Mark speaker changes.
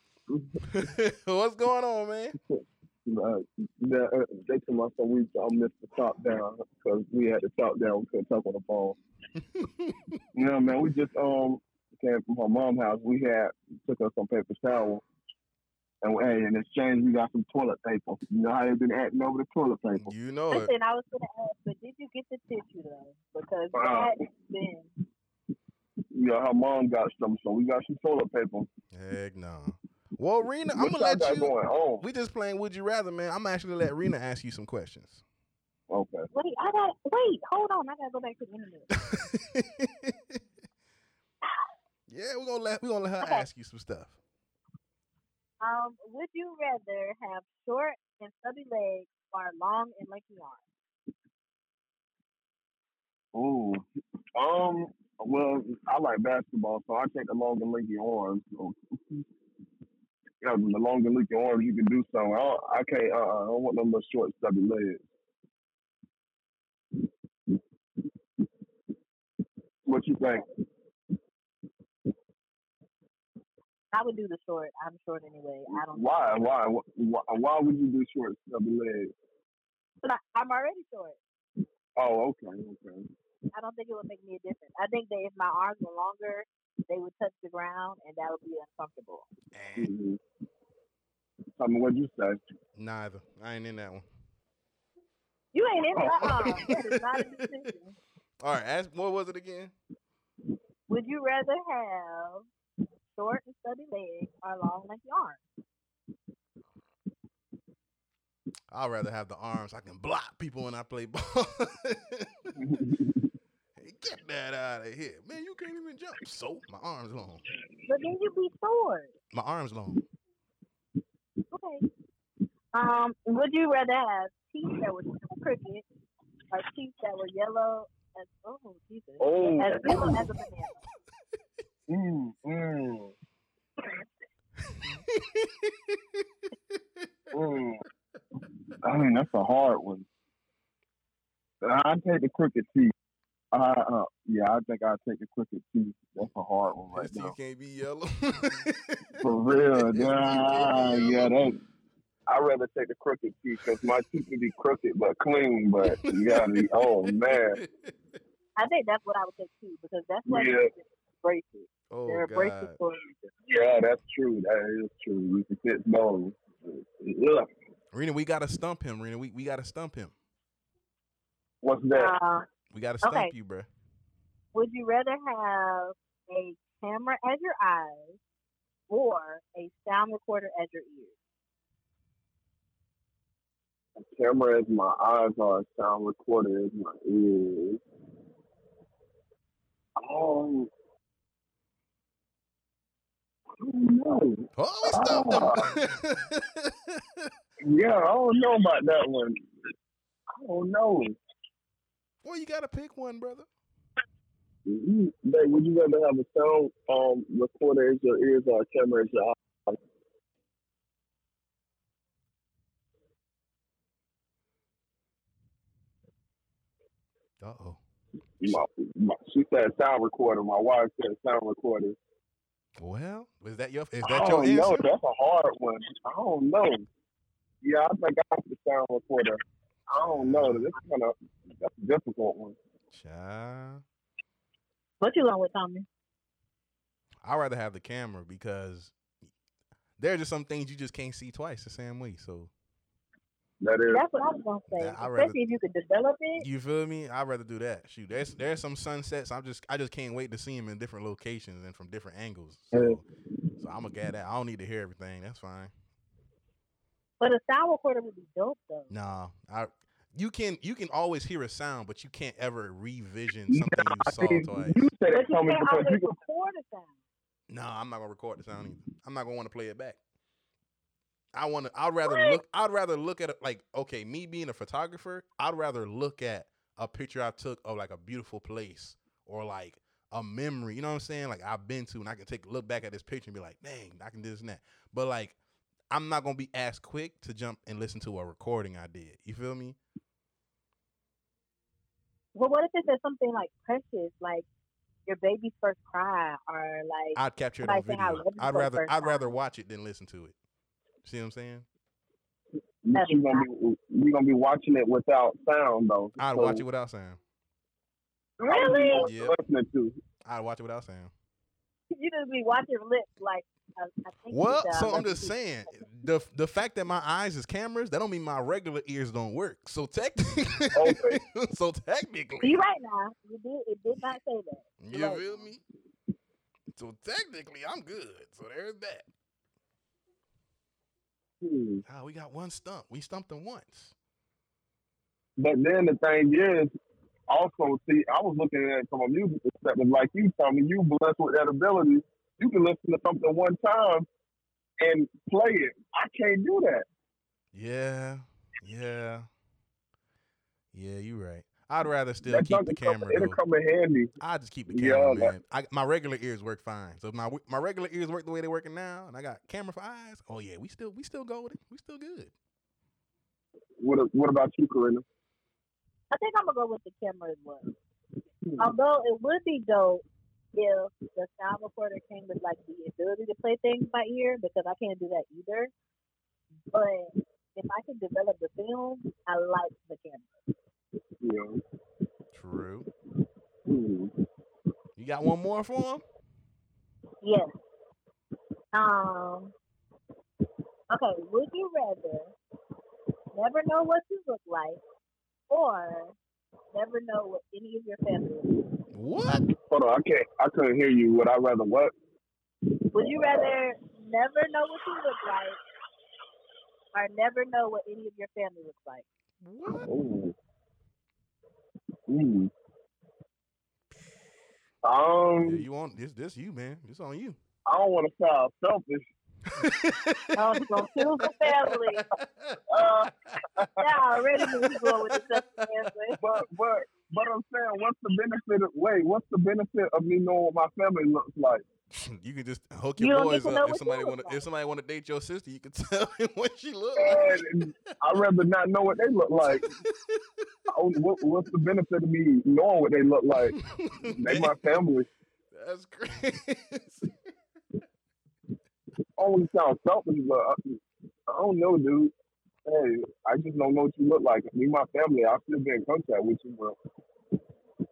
Speaker 1: now. What's going on, man?
Speaker 2: Uh, the, uh, they told myself we all missed the top down because we had the top down. We couldn't talk on the phone. Yeah, man, we just um came from my mom's house. We had took us some paper towel, and we, hey, in exchange we got some toilet paper. You know how they've been acting over the toilet paper.
Speaker 1: You know it.
Speaker 3: Listen, I was gonna ask, but did you get the tissue though? Because
Speaker 2: Wow.
Speaker 3: that's been
Speaker 2: You know her mom got some, so we got some toilet paper.
Speaker 1: Heck no. Well, Rena, I'm
Speaker 2: What
Speaker 1: gonna
Speaker 2: y'all
Speaker 1: let
Speaker 2: got
Speaker 1: you.
Speaker 2: going on.
Speaker 1: We just playing Would You Rather, man. I'm actually gonna let Rena ask you some questions.
Speaker 2: Okay,
Speaker 3: wait, I got wait, hold on, I gotta go back to the internet.
Speaker 1: yeah, we're gonna let we gonna let her
Speaker 3: Okay.
Speaker 1: ask you some stuff.
Speaker 3: Um, would you rather have short and stubby legs or long and lanky arms?
Speaker 2: ooh, um, well, I like basketball, so I take the long and linky arms. So. Yeah, the long and linky arms, you can uh-uh, do something. I, don't- I can't. Uh, uh I don't want no little short, stubby legs. Thanks.
Speaker 3: I would do the short. I'm short anyway. I don't.
Speaker 2: Why? Why? Why? Why would you do short, stubby legs?
Speaker 3: But I, I'm already short.
Speaker 2: Oh, okay, okay.
Speaker 3: I don't think it would make me a difference. I think that if my arms were longer, they would touch the ground, and that would be uncomfortable.
Speaker 1: Eh,
Speaker 2: Mm-hmm. Tell me what you say.
Speaker 1: neither. I ain't in that one.
Speaker 3: You ain't in uh uh. That is not a decision.
Speaker 1: All right. Ask what was it again?
Speaker 3: Would you rather have short and stubby legs or long lanky arms?
Speaker 1: I'd rather have the arms. I can block people when I play ball. hey, get that out of here, man! You can't even jump. So my arms long.
Speaker 3: But then you'd be short.
Speaker 1: My arms long.
Speaker 3: Okay. Um, would you rather have teeth that were super crooked or teeth that were yellow as oh Jesus
Speaker 2: Oh,
Speaker 3: as yellow as a banana?
Speaker 2: mm, mm, mm. I mean, that's a hard one. I take the crooked teeth. Uh, uh, yeah, I think I take the crooked teeth. That's a hard one right
Speaker 1: His
Speaker 2: now.
Speaker 1: teeth can't be yellow.
Speaker 2: For real,
Speaker 1: His teeth
Speaker 2: nah,
Speaker 1: can't be
Speaker 2: yeah,
Speaker 1: yellow.
Speaker 2: that. I'd rather take the crooked teeth because my teeth would be crooked but clean. But you gotta be, oh man,
Speaker 3: I think that's what I would take too because that's what
Speaker 2: Yeah.
Speaker 3: braces. There
Speaker 1: Oh
Speaker 3: are braces
Speaker 1: God.
Speaker 3: for a reason.
Speaker 2: yeah, that's true. That is true. You can fit those. Look,
Speaker 1: Rena, we gotta stump him. Rena, we, we gotta stump him.
Speaker 2: what's that?
Speaker 3: Uh,
Speaker 1: We gotta stump
Speaker 3: Okay.
Speaker 1: you, bruh.
Speaker 3: would you rather have a camera as your eyes or a sound recorder as your ears?
Speaker 2: camera is my eyes are sound recorder is my ears. Um, I don't know.
Speaker 1: Oh, we stumped him.
Speaker 2: Yeah, I don't know about that one. I don't know.
Speaker 1: Boy, you gotta pick one, brother.
Speaker 2: You- Mm-hmm. Babe, would you rather have a sound um, recorder as your ears or a camera as your eyes?
Speaker 1: Uh oh.
Speaker 2: My, my, she said sound recorder. My wife said sound recorder.
Speaker 1: Well, is that your is
Speaker 2: I
Speaker 1: that your
Speaker 2: don't know.
Speaker 1: answer?
Speaker 2: Oh, That's a hard one. I don't know. Yeah, I think I have the sound recorder. I don't know. This is kind of that's a difficult one.
Speaker 1: Child.
Speaker 3: What you going with, Tommy?
Speaker 1: I'd rather have the camera because there are just some things you just can't see twice the same way. So
Speaker 2: That is.
Speaker 3: That's what I was gonna say.
Speaker 1: Nah, I'd rather-
Speaker 3: Especially if you could develop it.
Speaker 1: you feel me? I'd rather do that. Shoot, there's there's some sunsets. I'm just I just can't wait to see them in different locations and from different angles. So, so I'm gonna get that. I don't need to hear everything. That's fine.
Speaker 3: But a sound recorder would be dope though.
Speaker 1: Nah, I you can you can always hear a sound, but you can't ever revision something you saw
Speaker 2: See,
Speaker 1: twice.
Speaker 2: you said
Speaker 3: But
Speaker 2: it,
Speaker 3: you
Speaker 2: Tommy,
Speaker 3: can't
Speaker 2: because
Speaker 3: always
Speaker 2: you can
Speaker 3: record a sound.
Speaker 1: No, I'm not gonna record the sound either. I'm not gonna want to play it back. I want to. I'd rather look. I'd rather look at it like okay, me being a photographer. I'd rather look at a picture I took of like a beautiful place or like a memory. You know what I'm saying? Like I've been to, and I can take a look back at this picture and be like, dang, I can do this and that. But like, I'm not gonna be as quick to jump and listen to a recording I did. You feel me?
Speaker 3: Well, what if it's just something like precious, like your baby's first cry, or like
Speaker 1: I'd capture it
Speaker 3: Like
Speaker 1: on
Speaker 3: say I
Speaker 1: video.
Speaker 3: love you
Speaker 1: I'd
Speaker 3: for the
Speaker 1: rather.
Speaker 3: first
Speaker 1: I'd
Speaker 3: time.
Speaker 1: rather watch it than listen to it. See what I'm saying?
Speaker 2: but you gonna be you gonna be watching it without sound though.
Speaker 1: I'd
Speaker 2: So-
Speaker 1: watch it without sound.
Speaker 3: really?
Speaker 2: What you
Speaker 1: Yep.
Speaker 2: Listening to.
Speaker 1: I'd watch it without sound.
Speaker 3: You just be watching lips, like I, I think. you
Speaker 1: Well,
Speaker 3: said, I
Speaker 1: so
Speaker 3: love
Speaker 1: I'm
Speaker 3: you.
Speaker 1: just saying the the fact that my eyes is cameras, that don't mean my regular ears don't work. So technically,
Speaker 2: Okay.
Speaker 1: so technically,
Speaker 3: You right now? You did. It did not say that.
Speaker 1: you
Speaker 3: right.
Speaker 1: feel me? So technically, I'm good. So there's that.
Speaker 2: Hmm.
Speaker 1: Ah, we got one stump. We stumped him once.
Speaker 2: But then the thing is, also see, I was looking at it from a music perspective, like you, Tommy. You blessed with that ability. You can listen to something one time and play it. I can't do that.
Speaker 1: Yeah, yeah, yeah. You right. I'd rather still
Speaker 2: that
Speaker 1: keep
Speaker 2: junk
Speaker 1: the
Speaker 2: will come-
Speaker 1: camera
Speaker 2: It'll
Speaker 1: though.
Speaker 2: come in handy.
Speaker 1: I just keep the
Speaker 2: Yeah,
Speaker 1: camera,
Speaker 2: like-
Speaker 1: man. I, my regular ears work fine. So if my my regular ears work the way they're working now, and I got camera for eyes. Oh yeah, we still we still golden. We still good.
Speaker 2: What What about you, Corinna?
Speaker 3: I think I'm gonna go with the camera as well. Although it would be dope if the sound recorder came with like the ability to play things by ear because I can't do that either. But if I can develop the film, I like the camera.
Speaker 2: Yeah.
Speaker 1: True.
Speaker 2: Mm.
Speaker 1: You got one more for him?
Speaker 3: Yes. Um. Okay. Would you rather never know what you look like, or never know what any of your family? looks like?
Speaker 1: What?
Speaker 2: Hold on, I can't. I couldn't hear you. Would I rather what?
Speaker 3: Would you rather never know what you look like, or never know what any of your family looks like?
Speaker 1: What?
Speaker 2: Ooh. Mm. Um,
Speaker 1: Yeah, you want this? This you, man. It's on you.
Speaker 2: I don't want to sound selfish.
Speaker 3: Oh, he's gonna kill the family. Uh, yeah, I already knew he was going with the second family.
Speaker 2: but but but I'm saying, what's the benefit? Of, wait, what's the benefit of me knowing what my family looks like?
Speaker 1: you can just hook
Speaker 3: You
Speaker 1: your
Speaker 3: don't
Speaker 1: boys
Speaker 3: get to
Speaker 1: up.
Speaker 3: know
Speaker 1: If
Speaker 3: what
Speaker 1: somebody
Speaker 3: you
Speaker 1: want
Speaker 3: look
Speaker 1: to,
Speaker 3: like.
Speaker 1: if somebody want to date your sister, you can tell him what she look like.
Speaker 2: And I'd rather not know what they look like. Oh, what, what's the benefit of me knowing what they look like? They my family.
Speaker 1: That's crazy.
Speaker 2: I don't want to sound selfish, but I, I don't know, dude. Hey, I just don't know what you look like. Me, and my family, I'll still be in contact with you, bro.